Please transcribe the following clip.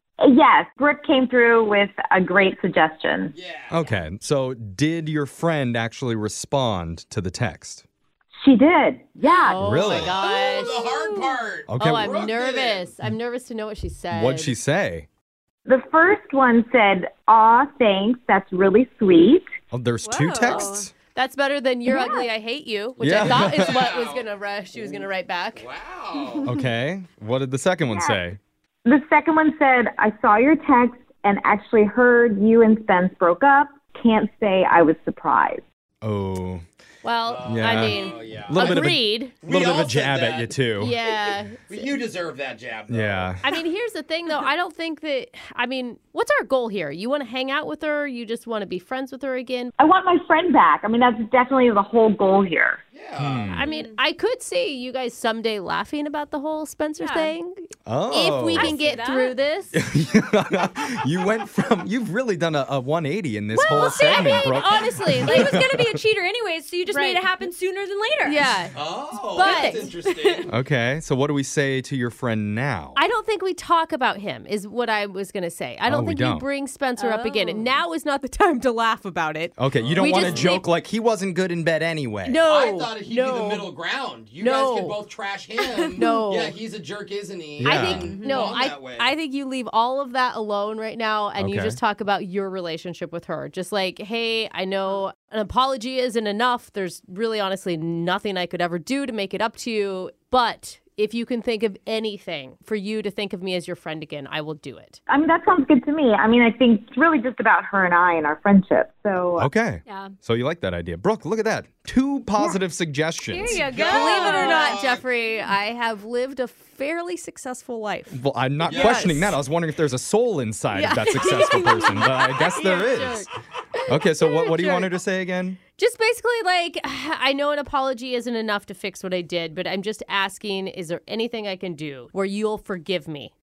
Yes, Brooke came through with a great suggestion. Okay. So, did your friend actually respond to the text? She did. Yeah. Oh Really? my gosh. the hard part. Okay. Oh, I'm Brooke nervous. I'm nervous to know what she said. What'd she say? The first one said, Aw, thanks. That's really sweet. Oh, there's two texts? That's better than "You're ugly, I hate you," which Yeah. I thought is what was gonna write. She was gonna write back. Wow. Okay. What did the second one say? The second one said, I saw your text and actually heard you and Spence broke up. Can't say I was surprised. Oh, well, Yeah. I mean, Little bit of a- agreed. a little bit of a jab at you, too. Yeah. But you deserve that jab. Though. Yeah. I mean, here's the thing, though. I don't think that. I mean, what's our goal here? You want to hang out with her? You just want to be friends with her again? I want my friend back. I mean, that's definitely the whole goal here. I mean, I could see you guys someday laughing about the whole Spencer thing Oh. if we can get through this. you went from you've really done a, a 180 in this Well, whole see, I segment, mean, bro. honestly, like, he was gonna be a cheater anyways, so you just Right. made it happen sooner than later. Yeah. Oh, But- that's interesting. okay, so what do we say to your friend now? I don't think we talk about him, is what I was going to say. I Oh, don't we think don't. bring Spencer up again. Oh. And now is not the time to laugh about it. Okay, you don't We want to just joke like he wasn't good in bed anyway. No. I thought he'd be no. the middle ground. You No. guys could both trash him. No. Yeah, he's a jerk, isn't he? Yeah. I think Mhm. no, Along I that way. I think you leave all of that alone right now and you Okay. just talk about your relationship with her. Just like, hey, I know an apology isn't enough. There's really honestly nothing I could ever do to make it up to you, but if you can think of anything for you to think of me as your friend again, I will do it. I mean, that sounds good to me. I mean, I think it's really just about her and I and our friendship. So, Okay. Yeah. So you like that idea. Brooke, look at that. Two positive suggestions. go. Believe it or not, Jeffrey, I have lived a fairly successful life. Well, I'm not Yes. questioning that. I was wondering if there's a soul inside Yeah. of that successful person, but I guess there is. You're a Okay, so what, a what do you want her jerk. to say again? Just basically like I know an apology isn't enough to fix what I did, but I'm just asking is there anything I can do where you'll forgive me?